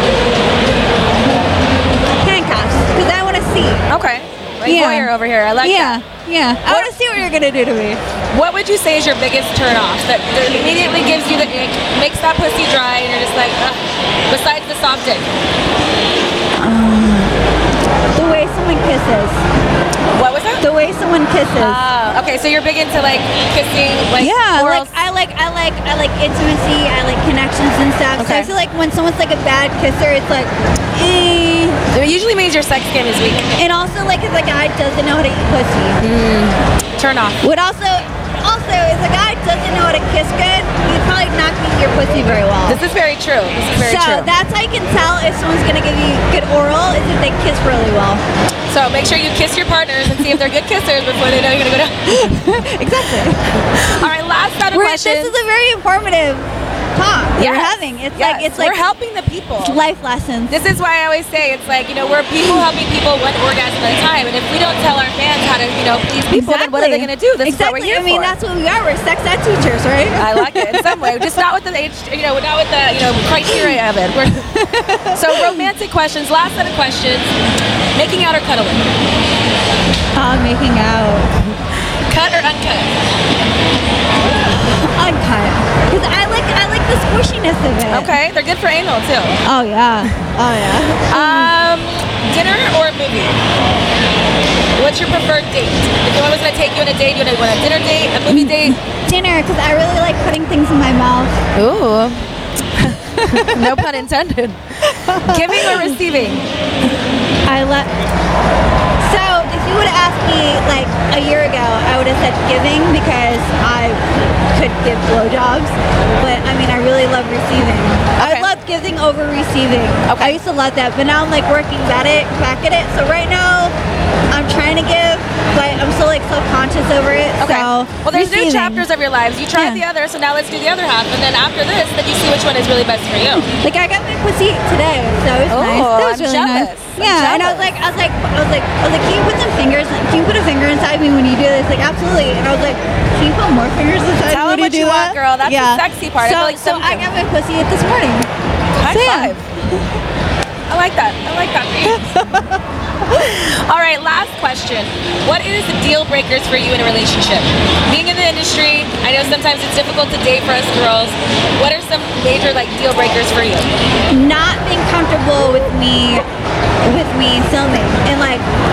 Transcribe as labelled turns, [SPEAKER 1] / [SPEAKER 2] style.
[SPEAKER 1] Handcuffs, because I want to see.
[SPEAKER 2] Okay. Like
[SPEAKER 1] Yeah.
[SPEAKER 2] voyeur over here. I like
[SPEAKER 1] yeah, yeah. I
[SPEAKER 2] What-
[SPEAKER 1] want to see what you're gonna do to me.
[SPEAKER 2] that. What would you say is your biggest turnoff that, that immediately gives you the ick, makes that pussy dry, and you're just like, Ugh. besides the soft dick,
[SPEAKER 1] The way someone kisses.
[SPEAKER 2] what was that?
[SPEAKER 1] The way someone kisses.
[SPEAKER 2] Ah, okay, so you're big into like kissing, like
[SPEAKER 1] yeah,
[SPEAKER 2] oral
[SPEAKER 1] like I like I like I like intimacy. I like connections and stuff. So I
[SPEAKER 2] Okay.
[SPEAKER 1] feel like when someone's like a bad kisser, it's like, eh.
[SPEAKER 2] It usually means your sex game is weak.
[SPEAKER 1] and also like if a guy doesn't know how to eat pussy,
[SPEAKER 2] Turn off.
[SPEAKER 1] would also also if a guy doesn't know how to kiss good, he's probably not gonna eat your pussy very well.
[SPEAKER 2] This is very true. This is very
[SPEAKER 1] so
[SPEAKER 2] true.
[SPEAKER 1] that's how you can tell if someone's gonna give you good oral is if they kiss really well.
[SPEAKER 2] so make sure you kiss your partners and see if they're good kissers before they know you're gonna go down.
[SPEAKER 1] exactly.
[SPEAKER 2] All right, last set of
[SPEAKER 1] We're, this
[SPEAKER 2] questions.
[SPEAKER 1] is a very informative talk that we're
[SPEAKER 2] Yes.
[SPEAKER 1] having. It's
[SPEAKER 2] Yes.
[SPEAKER 1] like it's like
[SPEAKER 2] we're helping the people.
[SPEAKER 1] life lessons.
[SPEAKER 2] This is why I always say it's like you know we're people helping people one orgasm at a time, and if we don't tell our fans how to you know please people, then what are they gonna do? This is
[SPEAKER 1] exactly.
[SPEAKER 2] what we're here
[SPEAKER 1] I mean,
[SPEAKER 2] for.
[SPEAKER 1] that's what we are. We're sex ed teachers, right?
[SPEAKER 2] I like it in some way, just not with the age, you know, not with the you know criteria of it. We're so romantic questions. Last set of questions: making out or cuddling,
[SPEAKER 1] Ah, making out.
[SPEAKER 2] cut or uncut.
[SPEAKER 1] Uncut. Because I like I like the squishiness of it.
[SPEAKER 2] Okay, they're good for anal too.
[SPEAKER 1] Oh yeah. Oh yeah.
[SPEAKER 2] Um, dinner or a movie? What's your preferred date? If someone was gonna take you on a date, you wanna- want a dinner date, a movie date?
[SPEAKER 1] Dinner, because I really like putting things in my mouth.
[SPEAKER 2] Ooh. no pun intended. Giving or receiving?
[SPEAKER 1] I love. So if you would have asked me like a year ago, I would have said giving because I could give blowjobs. But I mean, I really love receiving.
[SPEAKER 2] Okay.
[SPEAKER 1] I love giving over receiving.
[SPEAKER 2] Okay.
[SPEAKER 1] I used to love that, but now I'm like working at it, back at it. So right now, I'm trying to give, but I'm still like self-conscious over it.
[SPEAKER 2] Okay.
[SPEAKER 1] So
[SPEAKER 2] well, there's new
[SPEAKER 1] receiving.
[SPEAKER 2] chapters of your lives. You tried
[SPEAKER 1] Yeah.
[SPEAKER 2] the other, so now let's do the other half. And then after this, then you see which one is really best for you.
[SPEAKER 1] Like I got my pussy today, so it was
[SPEAKER 2] Oh,
[SPEAKER 1] nice. That was
[SPEAKER 2] I'm
[SPEAKER 1] really
[SPEAKER 2] jealous.
[SPEAKER 1] nice.
[SPEAKER 2] I'm
[SPEAKER 1] yeah, and I
[SPEAKER 2] jealous.
[SPEAKER 1] was like, I was like, I was like, I was like, can you put some fingers? Can you put a finger inside me when you do this? Like, absolutely. And I was like, can you put more fingers inside
[SPEAKER 2] Tell
[SPEAKER 1] me
[SPEAKER 2] him
[SPEAKER 1] when
[SPEAKER 2] what you
[SPEAKER 1] you do
[SPEAKER 2] want,
[SPEAKER 1] that?
[SPEAKER 2] girl. That's the sexy part. I
[SPEAKER 1] So,
[SPEAKER 2] feel like
[SPEAKER 1] so
[SPEAKER 2] some
[SPEAKER 1] I
[SPEAKER 2] can-
[SPEAKER 1] got my pussy this morning.
[SPEAKER 2] High
[SPEAKER 1] So, yeah.
[SPEAKER 2] five. I like that. I like that. All right, last question. What is the deal breakers for you in a relationship? Being in the industry, I know sometimes it's difficult to date for us girls. What are some major like deal breakers for you?
[SPEAKER 1] not being comfortable with me with me filming and like